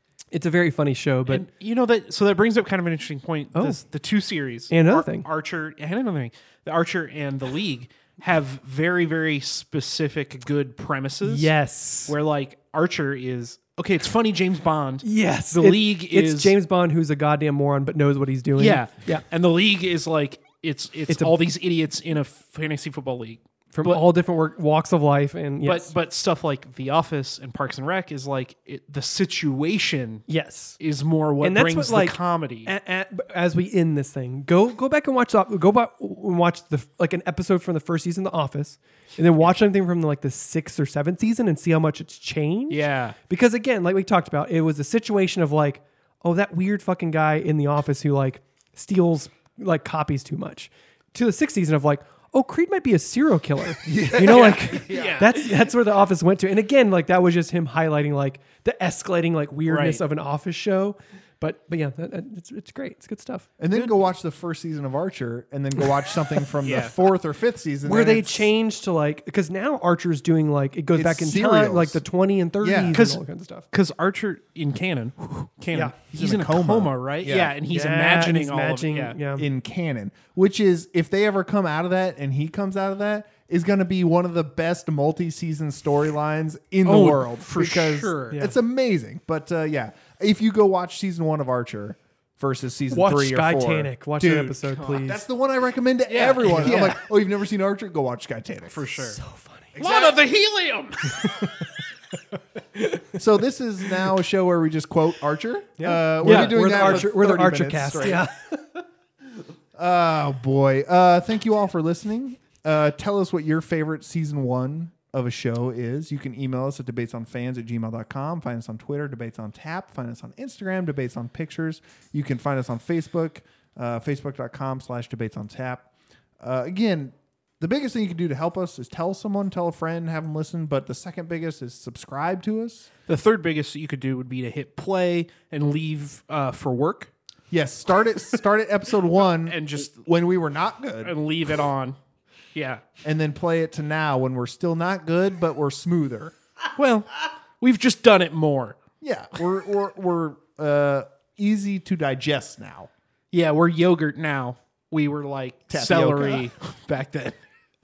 it's a very funny show. But And you know that so that brings up kind of an interesting point. This, the two series And another Ar- thing. Archer and another thing, the Archer and the League have very very specific good premises. yes, where like Archer is okay. It's funny James Bond. yes, the It- League It's is- James Bond who's a goddamn moron but knows what he's doing. Yeah, yeah, And the League is like it's it's, It's a- all these idiots in a fantasy football league. from But- all different work, walks of life, and yes, But but stuff like The Office and Parks and Rec is like it, the situation yes. is more what And that's brings what, the like, comedy. A- a- as we end this thing, go go back and watch the, go back and watch the like an episode from the first season of The Office, and then watch something from like the sixth or seventh season and see how much it's changed. yeah, Because again, like we talked about, it was a situation of like, oh, that weird fucking guy in the office who like steals like copies too much. To the sixth season of like, oh, Creed might be a serial killer. You know, like Yeah. that's that's where the office went to. And again, like that was just him highlighting like the escalating like weirdness Right. of an office show. But but yeah, that, that- it's it's great. It's good stuff. and then go watch the first season of Archer and then go watch something from Yeah. the fourth or fifth season. Where and they it's- changed to like because now Archer's doing like it goes It's back in time serials. like the twenty and thirties Yeah. and Because- all kinds of stuff. because Archer in canon, canon, Yeah. he's, in, a coma, right? Yeah. Yeah, and he's Yeah, imagining he's all matching- of it. Yeah. yeah. in canon, which is if they ever come out of that and he comes out of that, is going to be one of the best multi-season storylines in Oh, the world for because sure. Yeah. It's amazing. But uh, yeah, if you go watch season one of Archer versus season Watch three or four, Skytanic. Watch dude, that episode, please. That's the one I recommend to everyone. I'm like, oh, you've never seen Archer? Go watch Skytanic for sure. so funny. Lot of the helium. So this is now a show where we just quote Archer. Yeah, uh, we're yeah, doing we're that the for Archer, we're the 30 Archer minutes cast. straight. Yeah. Oh boy! Uh, thank you all for listening. Uh, tell us what your favorite season one of a show is. You can email us at debatesonfans at gmail.com. Find us on Twitter, debates on tap. Find us on Instagram, debates on pictures. You can find us on Facebook, uh, facebook.com slash debates on tap. Uh, again, the biggest thing you can do to help us is tell someone, tell a friend, have them listen. But the second biggest is subscribe to us. the third biggest that you could do would be to hit play and leave uh, for work Yes, start at start at episode one And just- when we were not good. and leave it on. Yeah. and then play it to now when we're still not good, but we're smoother. Well, we've just done it more. Yeah, we're we're, we're uh, easy to digest now. Yeah, we're yogurt now. We were like Tapioca. celery back then.